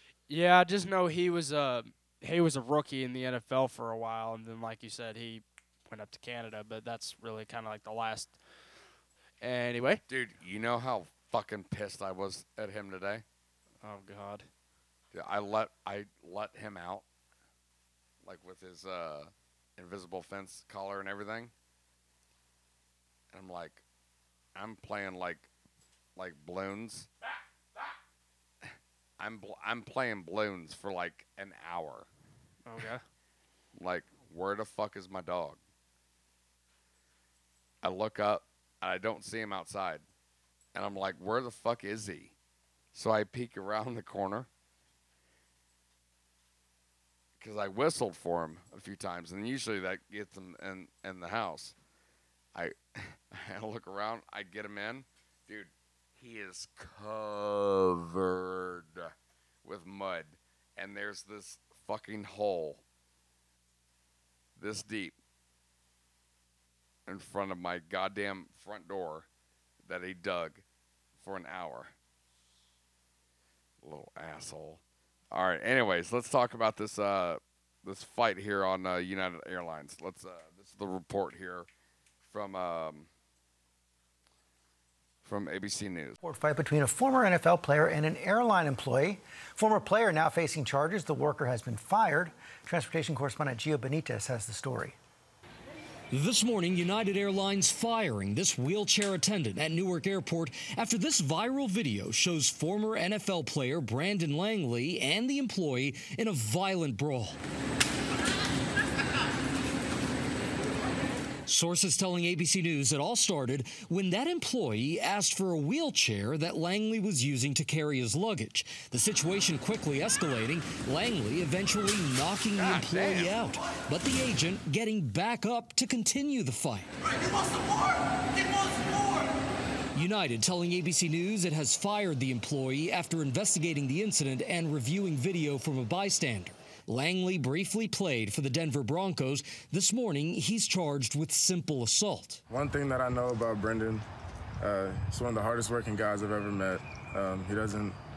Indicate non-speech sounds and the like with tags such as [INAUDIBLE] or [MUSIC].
Yeah, I just know he was a he was a rookie in the NFL for a while, and then like you said, he went up to Canada. But that's really kind of like the last. Anyway, dude, you know how fucking pissed I was at him today. Oh God. Yeah, I let I let him out, like with his uh, invisible fence collar and everything. And I'm like, I'm playing like, like balloons. I'm bl- I'm playing balloons for like an hour. Okay. like, where the fuck is my dog? I look up, and I don't see him outside, and I'm like, where the fuck is he? So I peek around the corner because I whistled for him a few times, and usually that gets him in in the house. I [LAUGHS] I look around, I get him in, dude. He is covered with mud, and there's this fucking hole this deep in front of my goddamn front door that he dug for an hour. Little asshole. All right. Anyways, let's talk about this uh, this fight here on uh, United Airlines. Let's. Uh, this is the report here from um, from ABC News. Court fight between a former NFL player and an airline employee. Former player now facing charges. The worker has been fired. Transportation correspondent Gio Benitez has the story. This morning, United Airlines firing this wheelchair attendant at Newark Airport after this viral video shows former NFL player Brandon Langley and the employee in a violent brawl. Sources telling ABC News it all started when that employee asked for a wheelchair that Langley was using to carry his luggage. The situation quickly escalating, Langley eventually knocking the employee out, but the agent getting back up to continue the fight. Oh, United telling ABC News it has fired the employee after investigating the incident and reviewing video from a bystander. Langley briefly played for the Denver Broncos. This morning, he's charged with simple assault. One thing that I know about Brendan, uh, he's one of the hardest working guys I've ever met. Um, he doesn't,